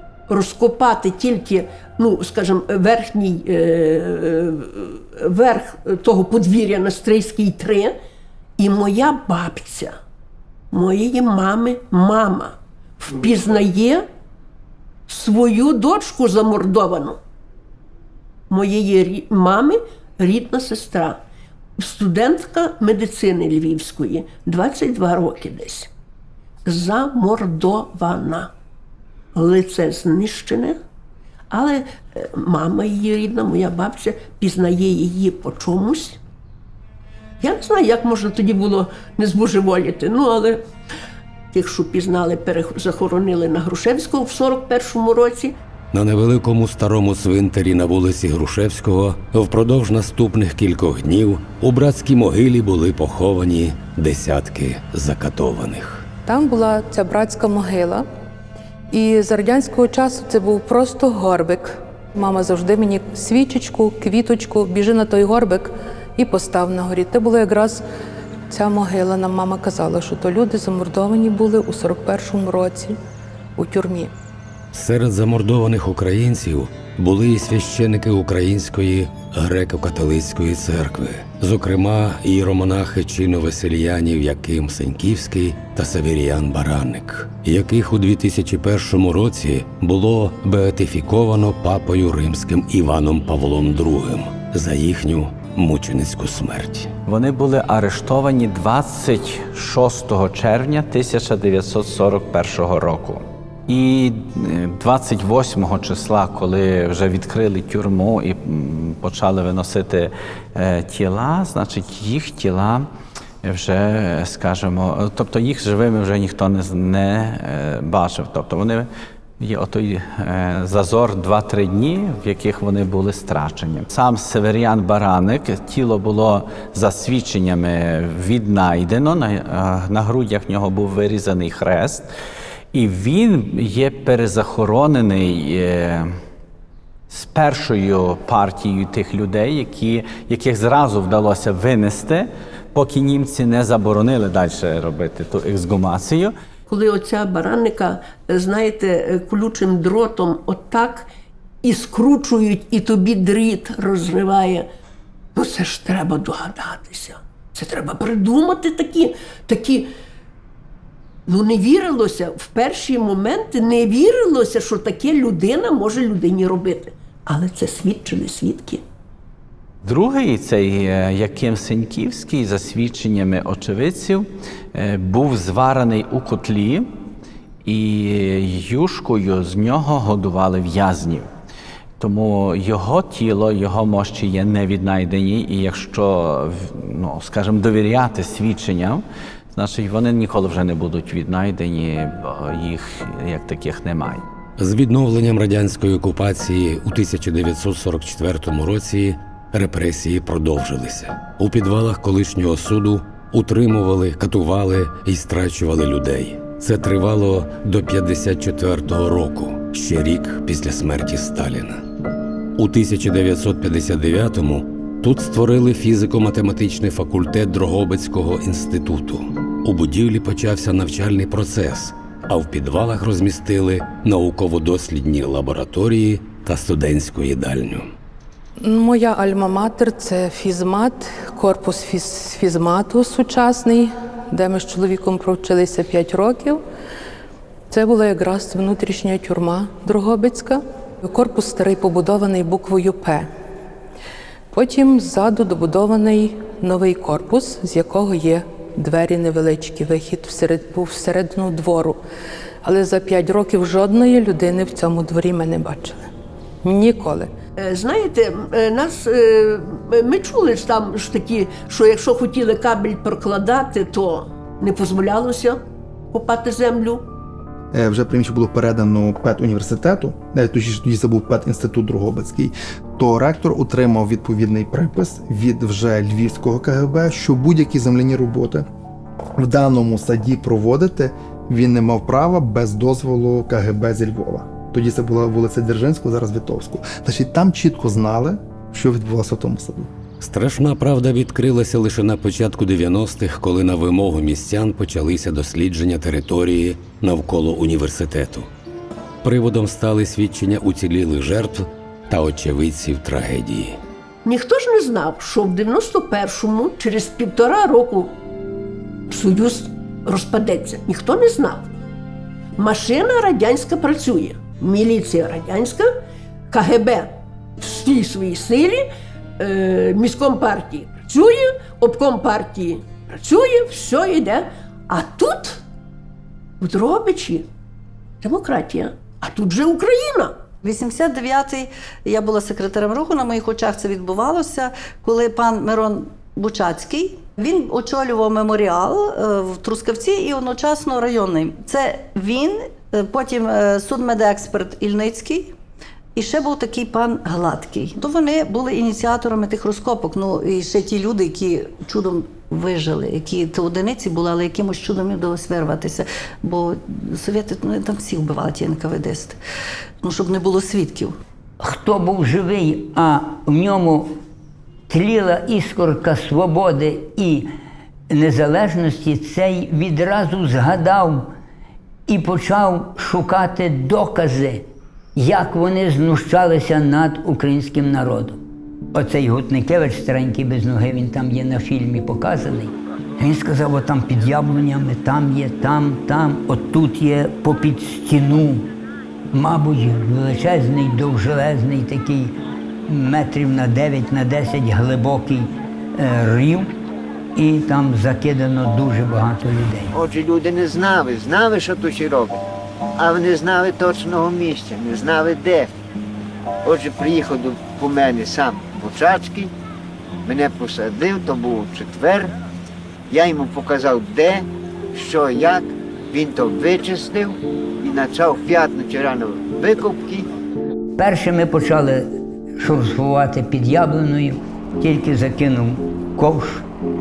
розкопати тільки, ну, скажімо, верхній е, е, верх того подвір'я на Стрийській 3, і моя бабця, моєї мами, мама, впізнає свою дочку замордовану моєї мами рідна сестра, студентка медицини Львівської, 22 роки десь. Замордована. Лице знищене, але е, мама її рідна, моя бабця, пізнає її по чомусь. Я не знаю, як можна тоді було не збожеволіти. Ну, але тих, що пізнали, захоронили на Грушевського в 41-му році. На невеликому старому цвинтарі на вулиці Грушевського впродовж наступних кількох днів у братській могилі були поховані десятки закатованих. Там була ця братська могила. І з радянського часу це був просто горбик. Мама завжди мені свічечку, квіточку, біжи на той горбик і постав на горі. Це було якраз ця могила. Нам мама казала, що то люди замордовані були у 41-му році у тюрмі. Серед замордованих українців були і священики Української греко-католицької церкви, зокрема іеромонахи чину Васильянів Яким Сеньківський та Савіріян Баранник, яких у 2001 році було беатифіковано папою римським Іваном Павлом II за їхню мученицьку смерть. Вони були арештовані 26 червня 1941 року. І е, 28 числа, коли вже відкрили тюрму і почали виносити е, тіла, значить їх тіла вже, е, скажімо, тобто їх живими вже ніхто не, не е, бачив. Тобто вони Є отой е, зазор 2-3 дні, в яких вони були страчені. Сам Северіан Бараник, тіло було за свідченнями віднайдено. На, е, на грудях в нього був вирізаний хрест, і він є перезахоронений. Е, з першою партією тих людей, які, яких зразу вдалося винести, поки німці не заборонили далі робити ту ексгумацію. коли оця баранника, е, знаєте, е, колючим дротом отак і скручують, і тобі дріт розриває. Ну це ж треба догадатися. Це треба придумати такі, такі. Ну, не вірилося в перші моменти, не вірилося, що таке людина може людині робити. Але це свідчили свідки. Другий, цей е, Яким Сеньківський, за свідченнями очевидців, е, був зварений у котлі, і юшкою з нього годували в'язнів. Тому його тіло, його мощі є не віднайдені, і якщо, ну, скажімо, довіряти свідченням, значить вони ніколи вже не будуть віднайдені, бо їх як таких немає. З відновленням радянської окупації у 1944 році репресії продовжилися. У підвалах колишнього суду утримували, катували і страчували людей. Це тривало до 54-го року, ще рік після смерті Сталіна. У 1959-му тут створили фізико-математичний факультет Дрогобицького інституту. У будівлі почався навчальний процес, а в підвалах розмістили науково-дослідні лабораторії та студентську їдальню. Моя альма-матер це фізмат, корпус фіз, фізмату сучасний, де ми з чоловіком провчилися 5 років. Це була якраз внутрішня тюрма Дрогобицька. Корпус старий побудований буквою П. Потім ззаду добудований новий корпус, з якого є двері невеличкі, вихід всеред, був всередину двору. Але за 5 років жодної людини в цьому дворі ми не бачили. Ніколи. Е, Знаєте, е, нас е, ми чули ж там ж такі, що якщо хотіли кабель прокладати, то не дозволялося копати землю. Вже приміщення було передано педуніверситету, е, точніше тоді це був педінститут Дрогобицький, то ректор отримав відповідний припис від вже Львівського КГБ, що будь-які земляні роботи в даному саді проводити він не мав права без дозволу КГБ зі Львова. Тоді це була вулиця Дзержинського, зараз Вітовську. Значить, там чітко знали, що відбувалося в тому саду. Страшна правда відкрилася лише на початку 90-х, коли на вимогу містян почалися дослідження території навколо університету. Приводом стали свідчення уцілілих жертв та очевидців трагедії. Ніхто ж не знав, що в 91-му, через півтора року, Союз розпадеться. Ніхто не знав. Машина радянська працює, міліція радянська, КГБ в всій своїй силі, е, міськом партії працює, обком партії працює, все йде. А тут, в Дрогобичі, демократія, а тут же Україна. 89-й я була секретарем руху. На моїх очах це відбувалося, коли пан Мирон Бучацький він очолював меморіал е, в Трускавці і одночасно районний. Це він, е, потім е, судмедексперт Ільницький. І ще був такий пан Гладкий. То вони були ініціаторами тих розкопок. Ну і ще ті люди, які чудом вижили, які то одиниці були, але якимось чудом вдалося вирватися. Бо совєти ну, там всіх вбивали ті НКВДисти. Ну, щоб не було свідків. Хто був живий, а в ньому тліла іскорка свободи і незалежності, цей відразу згадав і почав шукати докази, як вони знущалися над українським народом. Оцей Гутникевич, старенький без ноги, він там є на фільмі показаний. Він сказав, от там під яблунями, там є, там, там, от тут є попід стіну. Мабуть, величезний, довжелезний такий метрів на 9 на 10 глибокий е, рів, і там закидано дуже багато людей. Отже, люди не знали, знали, що тут ще робить, але не знали точного місця, не знали де. Отже, приїхав по мене сам Бучацький, мене посадив, то був четвер. Я йому показав, де, що, як. Він то вичислив і почав п'ятницю рано викупки. Перше ми почали шурфувати під яблуною, тільки закинув ковш.